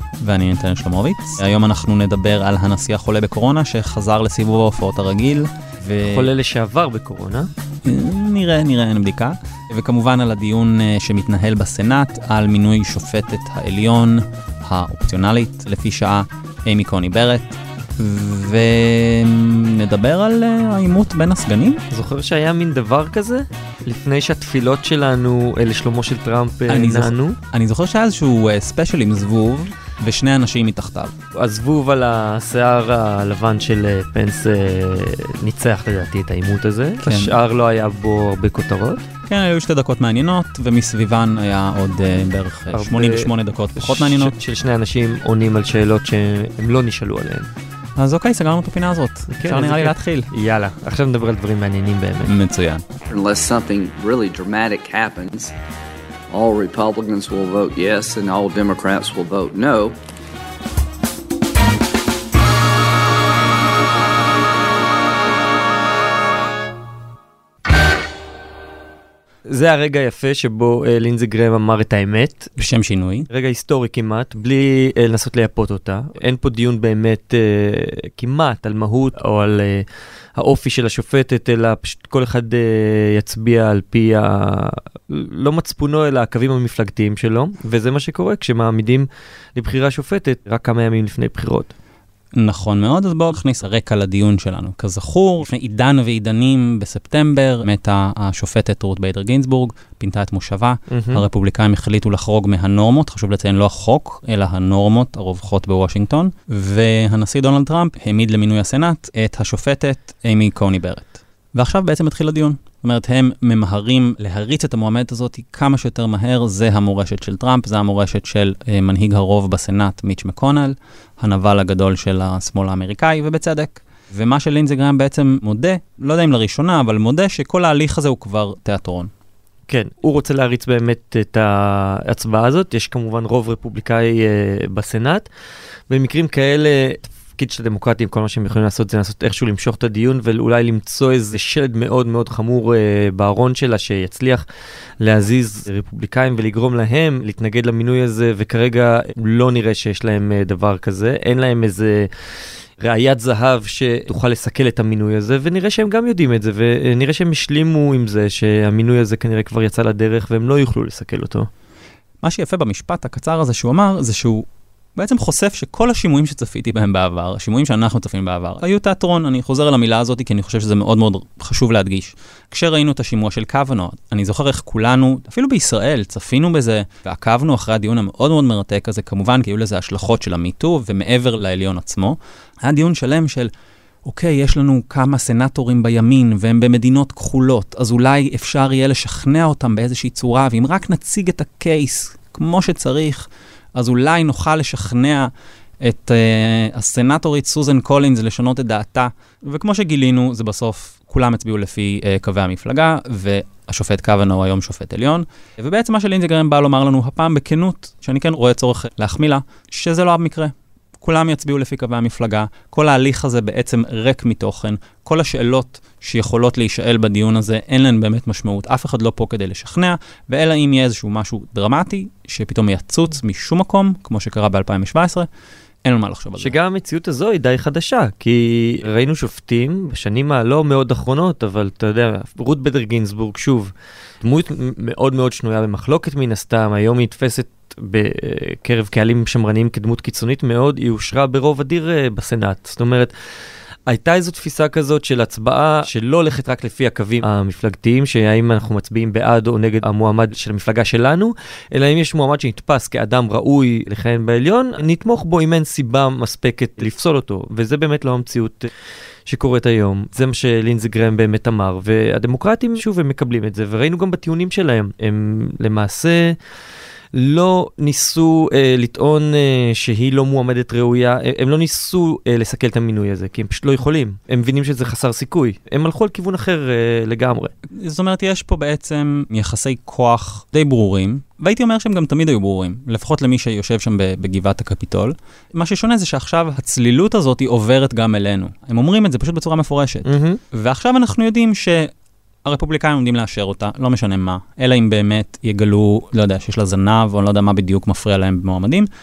ואני נתן שלומוביץ. היום אנחנו נדבר על הנשיא החולה בקורונה שחזר לסיבוב ההופעות הרגיל. ו... חולה לשעבר בקורונה. נראה, נראה, אין בדיקה. וכמובן על הדיון אה, שמתנהל בסנאט על מינוי שופטת העליון האופציונלית לפי שעה, אימי קוני ברט. ונדבר על אה, העימות בין הסגנים. זוכר שהיה מין דבר כזה? לפני שהתפילות שלנו אה, לשלומו של טראמפ אה, נענו? אני זוכר שהיה איזשהו ספיישל עם זבוב. ושני אנשים מתחתיו. הזבוב על השיער הלבן של פנס ניצח לדעתי את העימות הזה. כן. השאר לא היה בו הרבה כותרות. כן, היו שתי דקות מעניינות, ומסביבן היה עוד uh, בערך 88 דקות פחות מעניינות. של שני אנשים עונים על שאלות שהם לא נשאלו עליהן. אז אוקיי, סגרנו את הפינה הזאת. אפשר נראה לי להתחיל. יאללה, עכשיו נדבר על דברים מעניינים באמת. מצוין. Unless something really dramatic happens, all Republicans will vote yes and all Democrats will vote no. זה הרגע היפה שבו אה, לינזי גרם אמר את האמת. בשם שינוי. רגע היסטורי כמעט, בלי אה, לנסות לייפות אותה. אין פה דיון באמת אה, כמעט על מהות או על אה, האופי של השופטת, אלא פשוט כל אחד אה, יצביע על פי, ה... לא מצפונו, אלא הקווים המפלגתיים שלו, וזה מה שקורה כשמעמידים לבחירה שופטת רק כמה ימים לפני בחירות. נכון מאוד, אז בואו נכניס רקע לדיון שלנו. כזכור, לפני עידן ועידנים בספטמבר, מתה השופטת רות ביידר גינזבורג, פינתה את מושבה. Mm-hmm. הרפובליקאים החליטו לחרוג מהנורמות, חשוב לציין לא החוק, אלא הנורמות הרווחות בוושינגטון, והנשיא דונלד טראמפ העמיד למינוי הסנאט את השופטת אימי קוני ברט. ועכשיו בעצם התחיל הדיון. זאת אומרת, הם ממהרים להריץ את המועמדת הזאת כמה שיותר מהר, זה המורשת של טראמפ, זה המורשת של אה, מנהיג הרוב בסנאט, מיץ' מקונל, הנבל הגדול של השמאל האמריקאי, ובצדק. ומה שלינזי גרם בעצם מודה, לא יודע אם לראשונה, אבל מודה שכל ההליך הזה הוא כבר תיאטרון. כן, הוא רוצה להריץ באמת את ההצבעה הזאת, יש כמובן רוב רפובליקאי uh, בסנאט. במקרים כאלה, התפקיד של הדמוקרטים, כל מה שהם יכולים לעשות זה לנסות איכשהו למשוך את הדיון ואולי למצוא איזה שלד מאוד מאוד חמור uh, בארון שלה שיצליח להזיז רפובליקאים ולגרום להם להתנגד למינוי הזה, וכרגע לא נראה שיש להם uh, דבר כזה, אין להם איזה... ראיית זהב שתוכל לסכל את המינוי הזה, ונראה שהם גם יודעים את זה, ונראה שהם השלימו עם זה שהמינוי הזה כנראה כבר יצא לדרך והם לא יוכלו לסכל אותו. מה שיפה במשפט הקצר הזה שהוא אמר, זה שהוא בעצם חושף שכל השימועים שצפיתי בהם בעבר, השימועים שאנחנו צפינו בעבר, היו תיאטרון. אני חוזר על המילה הזאת כי אני חושב שזה מאוד מאוד חשוב להדגיש. כשראינו את השימוע של קוונו, אני זוכר איך כולנו, אפילו בישראל, צפינו בזה ועקבנו אחרי הדיון המאוד מאוד מרתק הזה, כמובן כי היו לזה השלכות של המיטו ומעבר לעליון עצמו. היה דיון שלם של... אוקיי, יש לנו כמה סנטורים בימין והם במדינות כחולות, אז אולי אפשר יהיה לשכנע אותם באיזושהי צורה, ואם רק נציג את הקייס כמו שצריך, אז אולי נוכל לשכנע את uh, הסנטורית סוזן קולינס לשנות את דעתה. וכמו שגילינו, זה בסוף, כולם הצביעו לפי uh, קווי המפלגה, והשופט קוונו היום שופט עליון. ובעצם מה שלינזגרם בא לומר לנו הפעם בכנות, שאני כן רואה צורך להחמיא לה, שזה לא המקרה. כולם יצביעו לפי קווי המפלגה, כל ההליך הזה בעצם ריק מתוכן, כל השאלות שיכולות להישאל בדיון הזה, אין להן באמת משמעות, אף אחד לא פה כדי לשכנע, ואלא אם יהיה איזשהו משהו דרמטי, שפתאום יצוץ משום מקום, כמו שקרה ב-2017, אין לנו מה לחשוב על זה. שגם המציאות הזו היא די חדשה, כי ראינו שופטים בשנים הלא מאוד אחרונות, אבל אתה יודע, רות בדר גינסבורג, שוב, דמות מאוד מאוד שנויה במחלוקת מן הסתם, היום היא נתפסת בקרב קהלים שמרניים כדמות קיצונית מאוד, היא אושרה ברוב אדיר אה, בסנאט. זאת אומרת, הייתה איזו תפיסה כזאת של הצבעה שלא הולכת רק לפי הקווים המפלגתיים, שהאם אנחנו מצביעים בעד או נגד המועמד של המפלגה שלנו, אלא אם יש מועמד שנתפס כאדם ראוי לכהן בעליון, נתמוך בו אם אין סיבה מספקת לפסול אותו, וזה באמת לא המציאות. שקורית היום. זה מה שלינזי גרם באמת אמר, והדמוקרטים שוב הם מקבלים את זה, וראינו גם בטיעונים שלהם, הם למעשה... לא ניסו אה, לטעון אה, שהיא לא מועמדת ראויה, הם, הם לא ניסו אה, לסכל את המינוי הזה, כי הם פשוט לא יכולים. הם מבינים שזה חסר סיכוי. הם הלכו על כיוון אחר אה, לגמרי. זאת אומרת, יש פה בעצם יחסי כוח די ברורים, והייתי אומר שהם גם תמיד היו ברורים, לפחות למי שיושב שם בגבעת הקפיטול. מה ששונה זה שעכשיו הצלילות הזאת היא עוברת גם אלינו. הם אומרים את זה פשוט בצורה מפורשת. Mm-hmm. ועכשיו אנחנו יודעים ש... הרפובליקאים עומדים לאשר אותה, לא משנה מה, אלא אם באמת יגלו, לא יודע, שיש לה זנב, או לא יודע מה בדיוק מפריע להם במועמדים.